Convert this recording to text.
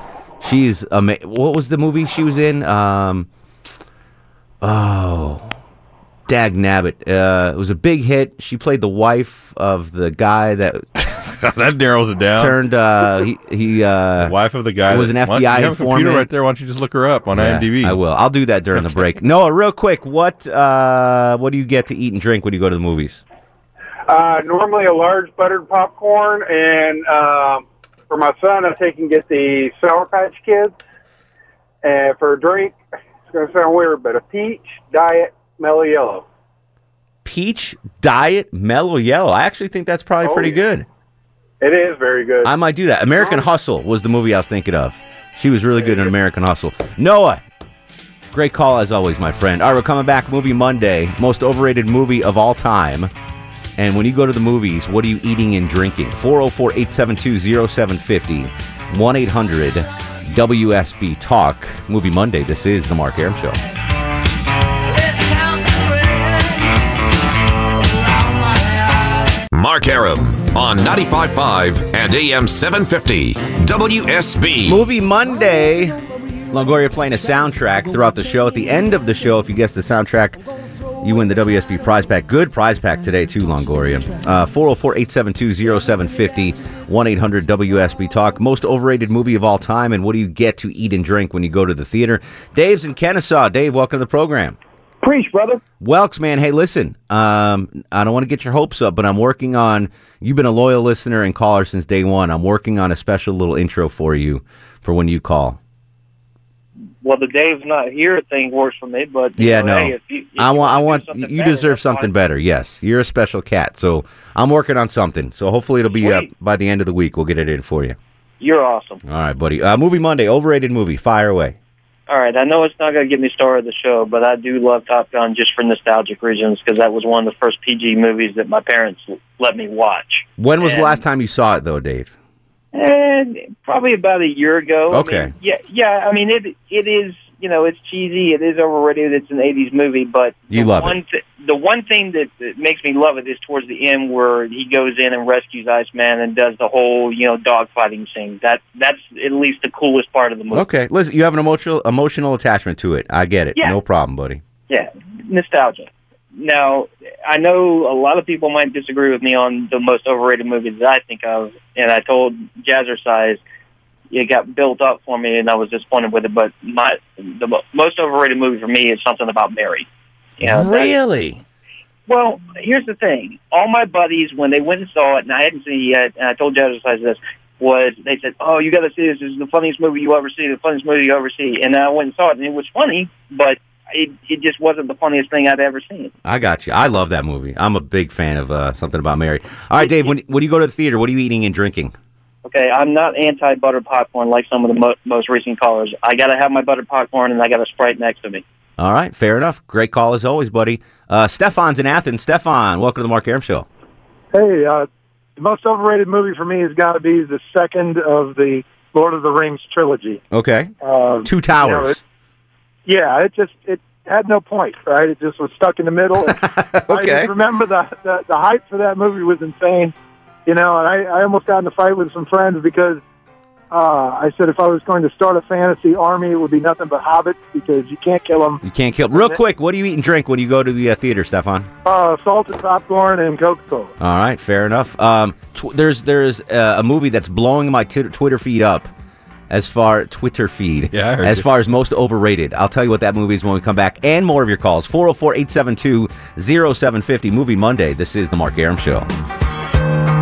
She's amazing. What was the movie she was in? Um, oh, Dag Nabbit. Uh, it was a big hit. She played the wife of the guy that. that narrows it down. Turned. Uh, he. he uh, wife of Oh. the guy was an that- FBI why don't you have a computer informant. right there. Why don't you just look her up on Yeah, IMDb? I will. I'll do that during the break. Noah, real quick, what uh, what do you get to eat and drink when you go to the movies? Uh, normally a large buttered popcorn, and um, for my son, I think he can get the Sour Patch Kids. And for a drink, it's going to sound weird, but a peach diet mellow yellow. peach diet mellow yellow. I actually think that's probably pretty good. Oh, It is very good. Oh. I might do that. American Hustle was the movie I was thinking of. She was really good in American Hustle. Noah, great call as always, my friend. All right, we're coming back. Movie Monday, most overrated movie of all time. And when you go to the movies, what are you eating and drinking? 404 872 0750 1 800 WSB Talk. Movie Monday. This is The Mark Aram Show. Mark Aram on 95.5 and AM 750 WSB. Movie Monday. Longoria playing a soundtrack throughout the show. At the end of the show, if you guess the soundtrack, you win the WSB prize pack. Good prize pack today, too, Longoria. Uh, 404 872 0750 1 800 WSB Talk. Most overrated movie of all time, and what do you get to eat and drink when you go to the theater? Dave's in Kennesaw. Dave, welcome to the program. Preach, brother. Welks, man. Hey, listen. Um, I don't want to get your hopes up, but I'm working on. You've been a loyal listener and caller since day one. I'm working on a special little intro for you for when you call. Well, the Dave's not here thing works for me, but you Yeah, know, no. hey, if you, if I you want. I do want. something You better, deserve that's fine. something better. Yes, you're a special cat. So I'm working on something. So hopefully it'll be up Sweet. by the end of the week. We'll get it in for you. You're awesome. All right, buddy. Uh, movie Monday. Overrated movie. Fire away. All right, I know it's not going to get me star of the show, but I do love Top Gun just for nostalgic reasons because that was one of the first PG movies that my parents l- let me watch. When was the last time you saw it though, Dave? And probably about a year ago. I Okay. mean, yeah, yeah. I mean, it it is you know it's cheesy, it is overrated. It's an '80s movie, but You the love one it. the one thing that, that makes me love it is towards the end where he goes in and rescues Iceman and does the whole you know dogfighting scene. That that's at least the coolest part of the movie. Okay. Listen, you have an emotional emotional attachment to it. I get it. Yeah. No problem, buddy. Yeah, nostalgia. Now, I know a lot of people might disagree with me on the most overrated movie that I think of, and I told Jazzercise it got built up for me, and I was disappointed with it. But my the mo- most overrated movie for me is something about Mary. Yeah, that- really? Well, here's the thing: all my buddies, when they went and saw it, and I hadn't seen it yet, and I told Jazzercise this, was they said, "Oh, you got to see this. This is the funniest movie you ever see. The funniest movie you ever see." And I went and saw it, and it was funny, but it it just wasn't the funniest thing I'd ever seen. I got you. I love that movie. I'm a big fan of uh, something about Mary. All right, Dave. When when you go to the theater, what are you eating and drinking? Okay, I'm not anti butter popcorn like some of the mo- most recent callers. I got to have my butter popcorn, and I got a sprite next to me. All right, fair enough. Great call as always, buddy. Uh, Stefan's in Athens. Stefan, welcome to the Mark Aram Show. Hey, uh, the most overrated movie for me has got to be the second of the Lord of the Rings trilogy. Okay. Uh, Two towers. you know, it- yeah, it just it had no point, right? It just was stuck in the middle. I just remember the, the the hype for that movie was insane. You know, and I, I almost got in a fight with some friends because uh, I said if I was going to start a fantasy army, it would be nothing but hobbits because you can't kill them. You can't kill. Real quick, what do you eat and drink when you go to the uh, theater, Stefan? Uh, salted popcorn and Coca Cola. All right, fair enough. Um, tw- there's there's uh, a movie that's blowing my Twitter Twitter feed up as far Twitter feed Yeah, I heard as you. far as most overrated. I'll tell you what that movie is when we come back and more of your calls 404-872-0750 Movie Monday. This is the Mark Aram show.